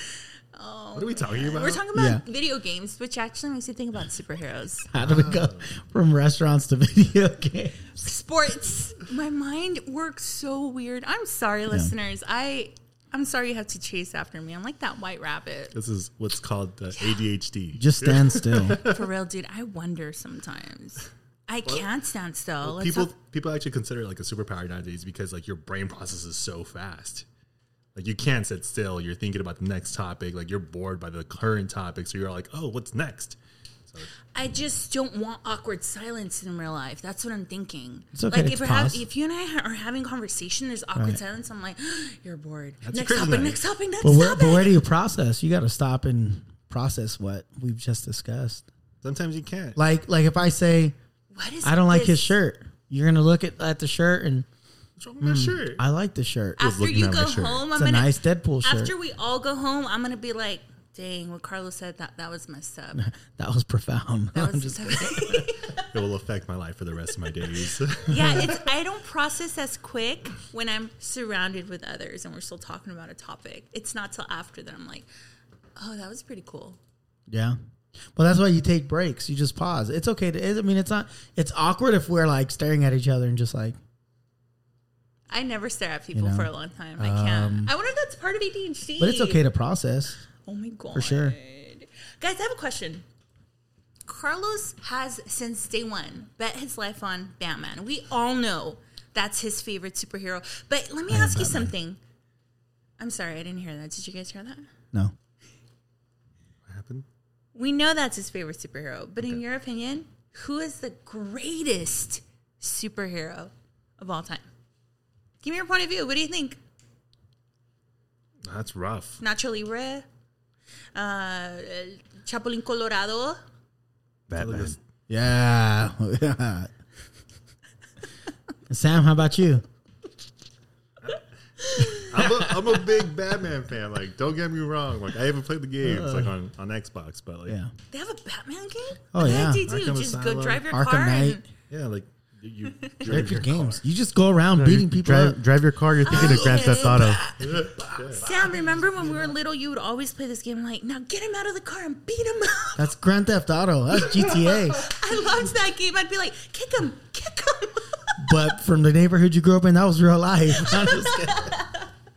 Oh, What are we talking about? We're talking about Yeah. video games, which actually makes you think about superheroes. How do we go from restaurants to video games? Sports. My mind works so weird. I'm sorry, listeners. I I'm sorry you have to chase after me. I'm like that white rabbit. this is what's called uh, ADHD. Just stand still. For real, dude. I wonder sometimes. I can't stand still. Let's people talk- people actually consider it like a superpower nowadays because like your brain processes so fast. Like you can't sit still. You're thinking about the next topic. Like you're bored by the current topic, so you're like, oh, what's next? I just don't want awkward silence in real life. That's what I'm thinking. It's okay Like to if, we're hav- pause. if you and I ha- are having conversation, there's awkward silence. I'm like, you're bored. a next crazy topic, night. next topic, next But where, topic. but where do you process? You got to stop and process what we've just discussed. Sometimes you can't. Like, like if I say what is I don't like his this? shirt, you're gonna look at, at the shirt and What's wrong with my shirt? I like the shirt. It's After looking you at go my shirt. home, I'm a gonna nice Deadpool shirt. After we all go home, I'm gonna be like, "Dang, what Carlos said that that was messed up." That was profound. That I'm was just it will affect my life for the rest of my days. yeah, it's I don't process as quick when I'm surrounded with others and we're still talking about a topic. It's not till after that I'm like, "Oh, that was pretty cool." yeah. Well, that's why you take breaks. You just pause. It's okay to. I mean, it's not. It's awkward if we're like staring at each other and just like. I never stare at people know, Um, for a long time. I can't. I wonder if that's part of ADHD. But it's okay to process. Oh my god. For sure. Guys, I have a question. Carlos has since day one bet his life on Batman. We all know That's his favorite superhero. But let me ask you something. I'm sorry, I didn't hear that. Did you guys hear that? No. What happened? We know that's his favorite superhero, but in your opinion, who is the greatest superhero of all time? Give me your point of view. What do you think? That's rough. Nacho Libre, uh, Chapulín Colorado. Batman. Yeah. Sam, how about you? I'm a, I'm a big Batman fan. Like, don't get me wrong. Like, I haven't played the games like on, on Xbox, but like, Yeah. yeah, They have a Batman game. Oh, What the yeah. heck do you do? Arkham Just go Asylum, drive your Arkham car. Knight. And, like you, you They're good games. You just go around beating people drive, up. drive your car. You're thinking of Grand Theft Auto. Sam, remember when we were little, you would always play this game like, now get him out of the car and beat him up. That's Grand Theft Auto. That's GTA. I loved that game. I'd be like, kick him, kick him. but from the neighborhood you grew up in, that was real life.